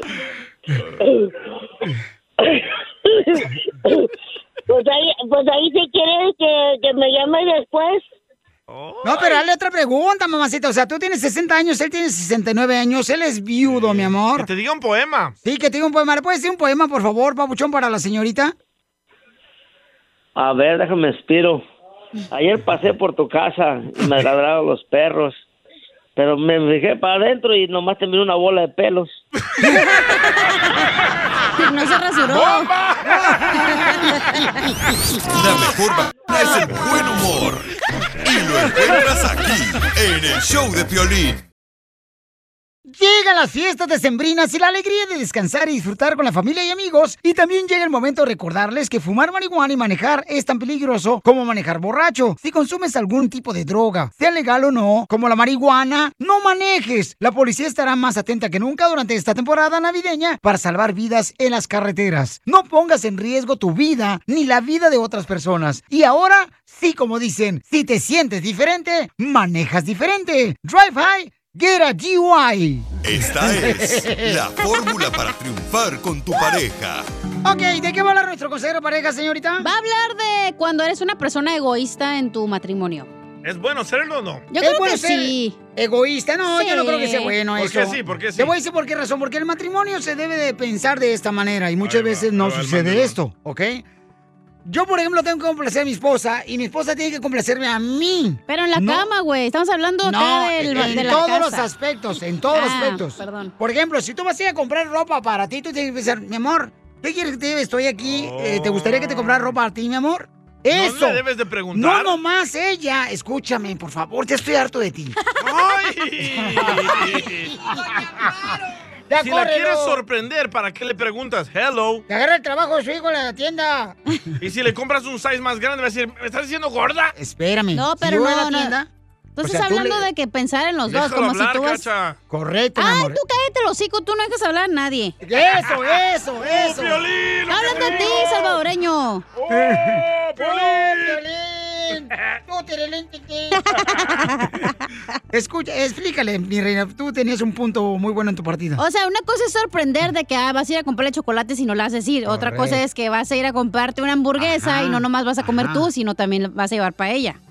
Pues ahí, pues ahí si quieres que, que me llame después. No, pero dale otra pregunta, mamacita. O sea, tú tienes 60 años, él tiene 69 años, él es viudo, mi amor. Que te diga un poema. Sí, que te diga un poema. ¿Le puedes decir un poema, por favor, papuchón, para la señorita? A ver, déjame inspiro. Ayer pasé por tu casa y me ladraron los perros. Pero me fijé para adentro y nomás te miré una bola de pelos. No se rasuró. La mejor vacuna es el buen humor. Y lo encuentras aquí, en el show de Piolín. Llegan las fiestas decembrinas y la alegría de descansar y disfrutar con la familia y amigos. Y también llega el momento de recordarles que fumar marihuana y manejar es tan peligroso como manejar borracho. Si consumes algún tipo de droga, sea legal o no, como la marihuana, no manejes. La policía estará más atenta que nunca durante esta temporada navideña para salvar vidas en las carreteras. No pongas en riesgo tu vida ni la vida de otras personas. Y ahora, sí como dicen, si te sientes diferente, manejas diferente. Drive high. Get a GY. Esta es la fórmula para triunfar con tu pareja. Ok, ¿de qué va a hablar nuestro consejero de pareja, señorita? Va a hablar de cuando eres una persona egoísta en tu matrimonio. ¿Es bueno serlo o no? Yo ¿Es creo bueno que ser sí. Egoísta, no, yo no Sí. creo que sea bueno ¿Por eso. qué sí? ¿Por qué sí? Te voy a decir por qué razón, porque el matrimonio se debe de pensar de esta manera y muchas Ahí va, veces no ahí va el sucede mandilón. esto, ¿ok? Yo, por ejemplo, tengo que complacer a mi esposa y mi esposa tiene que complacerme a mí. Pero en la cama, güey. Estamos hablando acá del, en de la todos casa. los aspectos, en todos los Ah, aspectos. perdón. Por ejemplo, si tú vas a ir a comprar ropa para ti, tú tienes que pensar, mi amor, ¿qué quieres que te lleve? Estoy aquí, eh, ¿te gustaría que te comprara ropa para ti, mi amor? Eso. Oh. No le debes de preguntar. No, nomás ella. Escúchame, por favor, ya estoy harto de ti. Ya si la córrelo. quieres sorprender, ¿para qué le preguntas? Hello. Te agarra el trabajo de su hijo en la tienda. Y si le compras un size más grande, va a decir, ¿me estás diciendo gorda? Espérame. No, pero no, no. Entonces O sea, tú hablando le- de que pensar en los dos, Déjalo como hablar, si tú vas... Cacha. Correcto, mi Ay, amor. tú cállate el hocico, tú no dejas hablar a nadie. Eso, eso, Oh, eso. Piolín, Está hablando a ti, Oh, salvadoreño. Piolín! ¡Tú, tirilinchinchín! Escucha, explícale, mi reina. Tú tenías un punto muy bueno en tu partida. O sea, una cosa es sorprender de que ah, vas a ir a comprarle chocolate si no le vas a decir. Otra cosa Correcto. es que vas a ir a comprarte una hamburguesa y no nomás vas a comer tú, sino también la vas a llevar para ella.